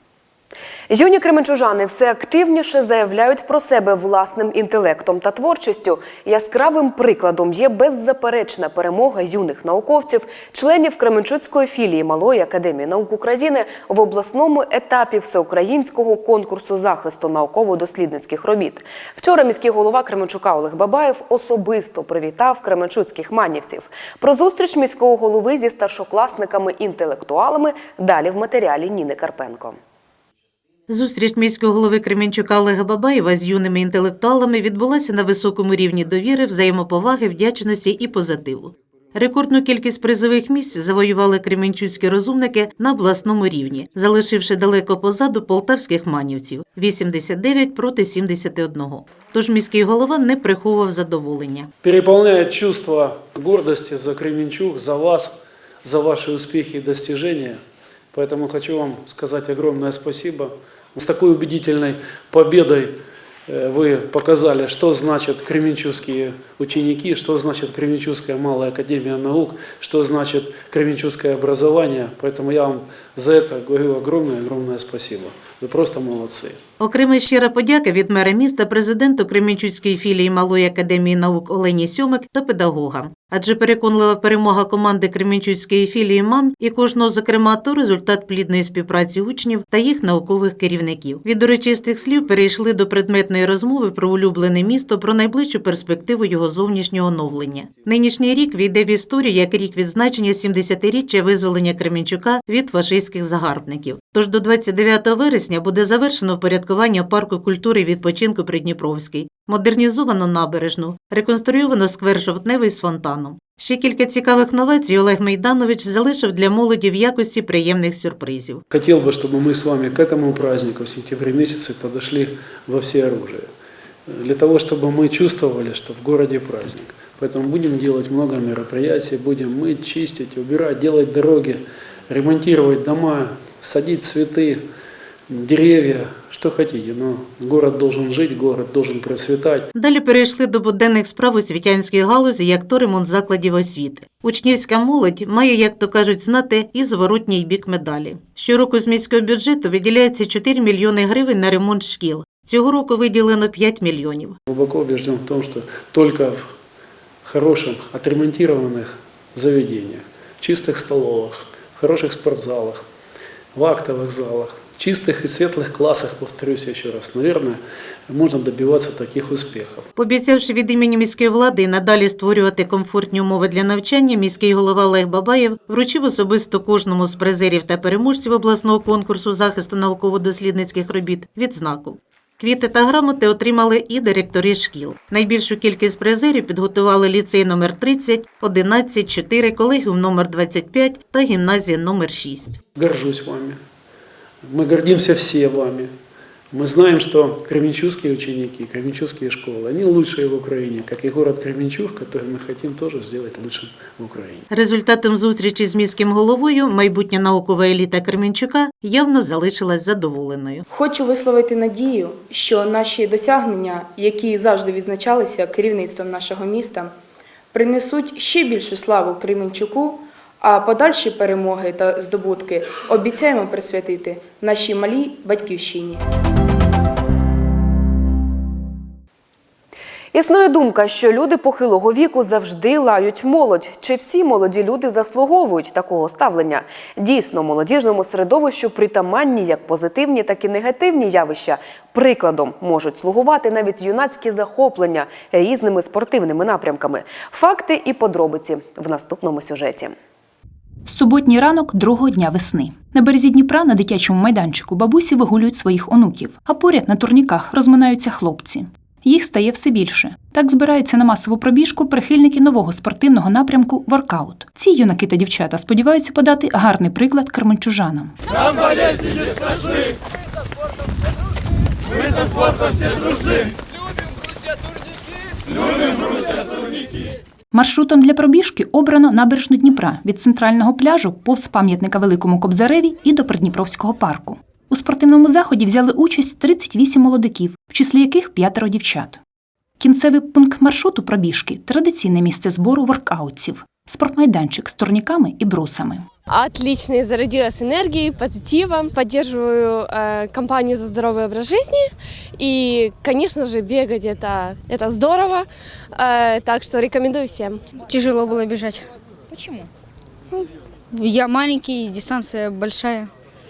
Юні кременчужани все активніше заявляють про себе власним інтелектом та творчістю. Яскравим прикладом є беззаперечна перемога юних науковців, членів Кременчуцької філії Малої академії наук України в обласному етапі всеукраїнського конкурсу захисту науково-дослідницьких робіт. Вчора міський голова Кременчука Олег Бабаєв особисто привітав кременчуцьких манівців. Про зустріч міського голови зі старшокласниками-інтелектуалами далі в матеріалі Ніни Карпенко. Зустріч міського голови Кременчука Олега Бабаєва з юними інтелектуалами відбулася на високому рівні довіри, взаємоповаги, вдячності і позитиву. Рекордну кількість призових місць завоювали кременчуцькі розумники на обласному рівні, залишивши далеко позаду полтавських манівців 89 проти 71. Тож міський голова не приховував задоволення. Переполняет чувство гордости за Кременчуг, за вас, за ваши успехи и достижения. Поэтому хочу вам сказать огромное спасибо. С такой убедительной победой Э, вы показали, что значат кременчужские ученики, что значит Кременчужская малая академия наук, что значит кременчужское образование. Поэтому я вам за это говорю огромное-огромное спасибо. Ви просто молодці. Окрема щира подяка від мера міста, президенту Кремінчуцької філії Малої академії наук Олені Сьомик та педагогам. Адже переконлива перемога команди Кремінчуцької філії МАН і кожного, зокрема, то результат плідної співпраці учнів та їх наукових керівників. Від урочистих слів перейшли до предметних приватної розмови про улюблене місто, про найближчу перспективу його зовнішнього оновлення. Нинішній рік війде в історію як рік відзначення 70-річчя визволення Кременчука від фашистських загарбників. Тож до 29 вересня буде завершено впорядкування парку культури і відпочинку Придніпровський, модернізовано набережну, реконструйовано сквер жовтневий з фонтаном. Ще кілька цікавих новацій Олег Майданович залишив для молоді в якості приємних сюрпризів. Хотів би, щоб ми з вами к цьому празднику в сентябрі місяці підійшли во всі оружие. Для того, чтобы мы чувствовали, что в городе праздник. Поэтому будем делать много мероприятий, будем мыть, чистить, убирать, делать дороги, ремонтировать дома, садить цветы деревья, що хотіть но город должен жити, город должен процветать. Далі перейшли до буденних справ у світянській галузі як то ремонт закладів освіти. Учнівська молодь має, як то кажуть, знати і зворотній бік медалі. Щороку з міського бюджету виділяється 4 мільйони гривень на ремонт шкіл. Цього року виділено 5 мільйонів. Глубоко убежден в тому, що тільки в хороших, отремонтованих заведеннях, чистих столовах, хороших спортзалах, в актових залах чистых и светлых классах, повторюсь еще раз, наверное, можно добиваться таких успехов. Пообіцявши від імені міської влади і надалі створювати комфортні умови для навчання, міський голова Олег Бабаєв вручив особисто кожному з призерів та переможців обласного конкурсу захисту науково-дослідницьких робіт відзнаку. Квіти та грамоти отримали і директори шкіл. Найбільшу кількість призерів підготували ліцей номер 30, 11, 4, колегіум номер 25 та гімназія номер 6. Горжусь вами. Мы гордимся все вами. Мы знаем, что кременчужские ученики, кременчужские школы, они лучшие в Украине, как и город Кременчуг, который мы хотим тоже сделать лучшим в Украині. Результатом зустрічі з міським головою майбутня наукова еліта Кременчука явно залишилась задоволеною. Хочу висловити надію, що наші досягнення, які завжди відзначалися керівництвом нашого міста, принесуть ще більшу славу Кременчуку а подальші перемоги та здобутки обіцяємо присвятити нашій малій батьківщині. Існує думка, що люди похилого віку завжди лають молодь. Чи всі молоді люди заслуговують такого ставлення? Дійсно, молодіжному середовищу притаманні як позитивні, так і негативні явища. Прикладом можуть слугувати навіть юнацькі захоплення різними спортивними напрямками. Факти і подробиці в наступному сюжеті. Суботній ранок другого дня весни. На березі Дніпра на дитячому майданчику бабусі вигулюють своїх онуків, а поряд на турніках розминаються хлопці. Їх стає все більше. Так збираються на масову пробіжку прихильники нового спортивного напрямку воркаут. Ці юнаки та дівчата сподіваються подати гарний приклад керменчужанам. Маршрутом для пробіжки обрано набережну Дніпра від центрального пляжу повз пам'ятника Великому Кобзареві і до Придніпровського парку. У спортивному заході взяли участь 38 молодиків, в числі яких п'ятеро дівчат. Кінцевий пункт маршруту пробіжки традиційне місце збору воркаутців, спортмайданчик з турніками і брусами. Отлично, зарядилась энергией, позитивом. Поддерживаю э, компанию за здоровый образ жизни. И, конечно же, бегать это, это здорово. Э, так что рекомендую всем. Тяжело было бежать. Почему? Я маленький, дистанция большая.